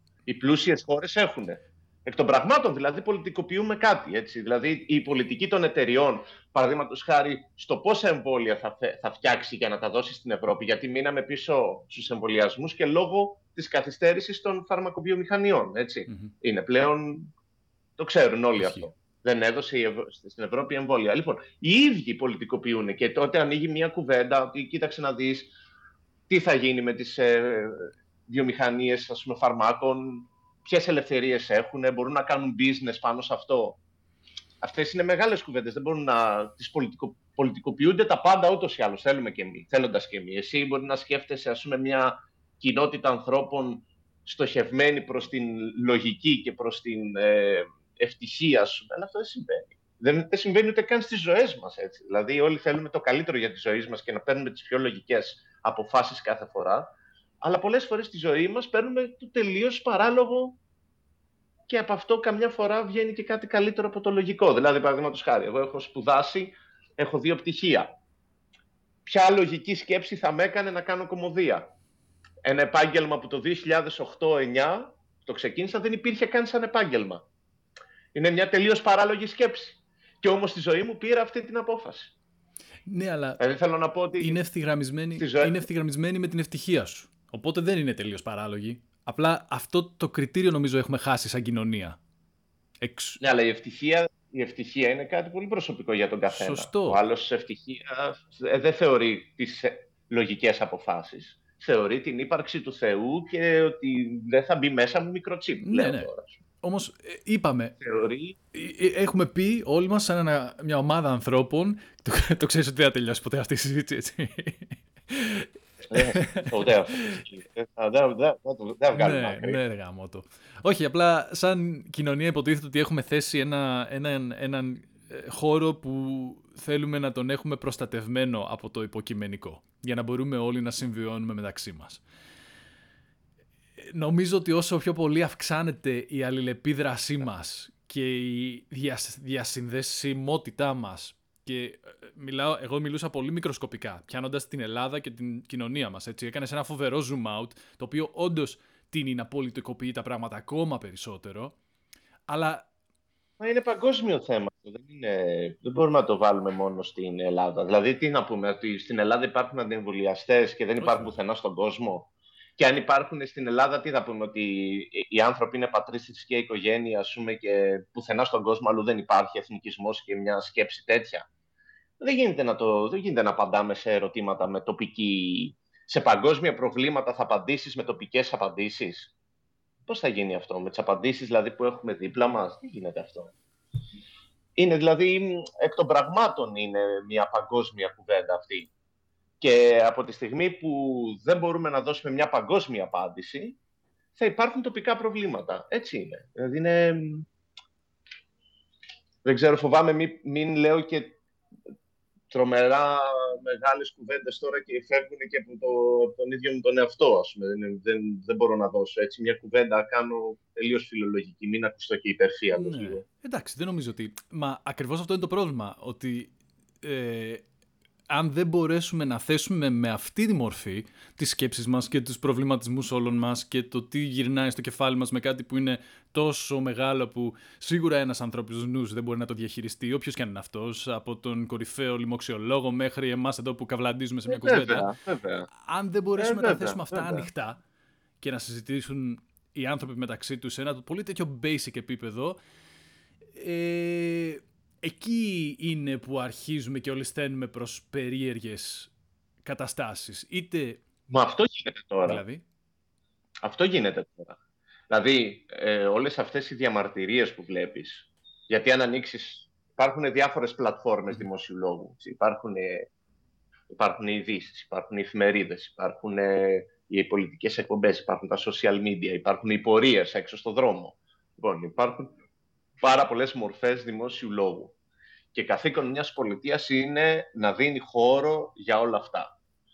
Οι πλούσιες χώρες έχουν. Εκ των πραγμάτων δηλαδή πολιτικοποιούμε κάτι. Έτσι. Δηλαδή η πολιτική των εταιριών, παραδείγματος χάρη, στο πόσα εμβόλια θα, θα φτιάξει για να τα δώσει στην Ευρώπη, γιατί μείναμε πίσω στους εμβολιασμούς και λόγω της καθυστέρησης των φαρμακοβιομηχανιών. Είναι πλέον. Το ξέρουν όλοι αυτό δεν έδωσε στην Ευρώπη εμβόλια. Λοιπόν, οι ίδιοι πολιτικοποιούν και τότε ανοίγει μια κουβέντα ότι κοίταξε να δεις τι θα γίνει με τις ε, βιομηχανίες ας πούμε, φαρμάκων, ποιες ελευθερίες έχουν, μπορούν να κάνουν business πάνω σε αυτό. Αυτές είναι μεγάλες κουβέντες, δεν μπορούν να τις πολιτικο, πολιτικοποιούνται τα πάντα ούτως ή άλλως, θέλουμε και εμείς, θέλοντας και εμείς. Εσύ μπορεί να σκέφτεσαι ας πούμε, μια κοινότητα ανθρώπων στοχευμένη προς την λογική και προς την ε, ευτυχία σου. Αλλά αυτό δεν συμβαίνει. Δεν, δεν συμβαίνει ούτε καν στις ζωές μας. Δηλαδή, όλοι θέλουμε το καλύτερο για τη ζωή μας και να παίρνουμε τις πιο λογικές αποφάσεις κάθε φορά. Αλλά πολλές φορές στη ζωή μας παίρνουμε το τελείως παράλογο και από αυτό καμιά φορά βγαίνει και κάτι καλύτερο από το λογικό. Δηλαδή, παραδείγματος χάρη, εγώ έχω σπουδάσει, έχω δύο πτυχία. Ποια λογική σκέψη θα με έκανε να κάνω κομμωδία; Ένα επάγγελμα που το 2008-2009 το ξεκίνησα δεν υπήρχε καν σαν επάγγελμα. Είναι μια τελείως παράλογη σκέψη. Και όμως στη ζωή μου πήρα αυτή την απόφαση. Ναι, αλλά δηλαδή, θέλω να πω ότι είναι, ευθυγραμμισμένη, είναι ευθυγραμμισμένη με την ευτυχία σου. Οπότε δεν είναι τελείως παράλογη. Απλά αυτό το κριτήριο νομίζω έχουμε χάσει σαν κοινωνία. Εξ... Ναι, αλλά η ευτυχία, η ευτυχία είναι κάτι πολύ προσωπικό για τον καθένα. Σωστό. Ο άλλος ευτυχία ε, δεν θεωρεί τις ε, λογικές αποφάσεις. Θεωρεί την ύπαρξη του Θεού και ότι δεν θα μπει μέσα μου μικροτσίπ. Ναι, ναι. Όμως ε, είπαμε. Θεωρεί. Έχουμε πει όλοι μας, σαν μια ομάδα ανθρώπων. Το, το ξέρεις ότι δεν θα τελειώσει ποτέ αυτή η συζήτηση, έτσι. Ποτέ Δεν βγάλουμε Ναι, ναι, το. Όχι, απλά σαν κοινωνία υποτίθεται ότι έχουμε θέσει έναν ε, χώρο που θέλουμε να τον έχουμε προστατευμένο από το υποκειμενικό για να μπορούμε όλοι να συμβιώνουμε μεταξύ μας. Νομίζω ότι όσο πιο πολύ αυξάνεται η αλληλεπίδρασή μας και η διασυνδεσιμότητά μας και ε, μιλάω, εγώ μιλούσα πολύ μικροσκοπικά, πιάνοντας την Ελλάδα και την κοινωνία μας. Έκανες ένα φοβερό zoom out, το οποίο όντως τίνει να πολιτικοποιεί τα πράγματα ακόμα περισσότερο. Αλλά. Μα είναι παγκόσμιο θέμα. Δεν, είναι... δεν μπορούμε να το βάλουμε μόνο στην Ελλάδα. Δηλαδή, τι να πούμε, ότι στην Ελλάδα υπάρχουν αντιεμβολιαστές και δεν υπάρχουν πουθενά στον κόσμο; Και αν υπάρχουν στην Ελλάδα, τι θα πούμε, ότι οι άνθρωποι είναι πατρίς και οικογένεια, ας πούμε, και πουθενά στον κόσμο αλλού δεν υπάρχει εθνικισμός και μια σκέψη τέτοια. Δεν γίνεται να, το, δεν γίνεται να απαντάμε σε ερωτήματα με τοπική... Σε παγκόσμια προβλήματα θα απαντήσεις με τοπικές απαντήσεις. Πώς θα γίνει αυτό, με τις απαντήσεις δηλαδή που έχουμε δίπλα μας, δεν γίνεται αυτό. Είναι δηλαδή, εκ των πραγμάτων είναι μια παγκόσμια κουβέντα αυτή. Και από τη στιγμή που δεν μπορούμε να δώσουμε μια παγκόσμια απάντηση, θα υπάρχουν τοπικά προβλήματα. Έτσι είναι. Δηλαδή είναι... Δεν ξέρω, φοβάμαι μην, μην λέω και τρομερά μεγάλες κουβέντες τώρα και φεύγουν και από, το, τον ίδιο μου τον εαυτό, ας πούμε. Δεν, δεν, δεν μπορώ να δώσω έτσι μια κουβέντα, κάνω τελείως φιλολογική, μην ακουστώ και υπερφία. Ναι. Εντάξει, δεν νομίζω ότι... Μα ακριβώς αυτό είναι το πρόβλημα, ότι ε, αν δεν μπορέσουμε να θέσουμε με αυτή τη μορφή τις σκέψεις μας και τους προβληματισμούς όλων μας και το τι γυρνάει στο κεφάλι μας με κάτι που είναι τόσο μεγάλο που σίγουρα ένας ανθρώπινος νους δεν μπορεί να το διαχειριστεί, όποιος και αν είναι αυτός, από τον κορυφαίο λοιμοξιολόγο μέχρι εμάς εδώ που καυλαντίζουμε σε μια ε, κουβέντα. Αν δεν μπορέσουμε ε, να θέσουμε αυτά ανοιχτά και να συζητήσουν οι άνθρωποι μεταξύ τους σε ένα πολύ τέτοιο basic επίπεδο, ε, εκεί είναι που αρχίζουμε και όλοι στέλνουμε προς περίεργες καταστάσεις. Είτε... Μα αυτό γίνεται τώρα. Δηλαδή; Αυτό γίνεται τώρα. Δηλαδή, ε, όλες αυτές οι διαμαρτυρίες που βλέπεις, γιατί αν ανοίξεις, υπάρχουν διάφορες πλατφόρμες δημοσίου λόγου. Υπάρχουν, υπάρχουν οι ειδήσεις, υπάρχουν οι εφημερίδες, υπάρχουν οι πολιτικές εκπομπές, υπάρχουν τα social media, υπάρχουν οι πορείες έξω στο δρόμο. Λοιπόν, υπάρχουν πάρα πολλές μορφές δημόσιου λόγου. Και καθήκον μιας πολιτείας είναι να δίνει χώρο για όλα αυτά.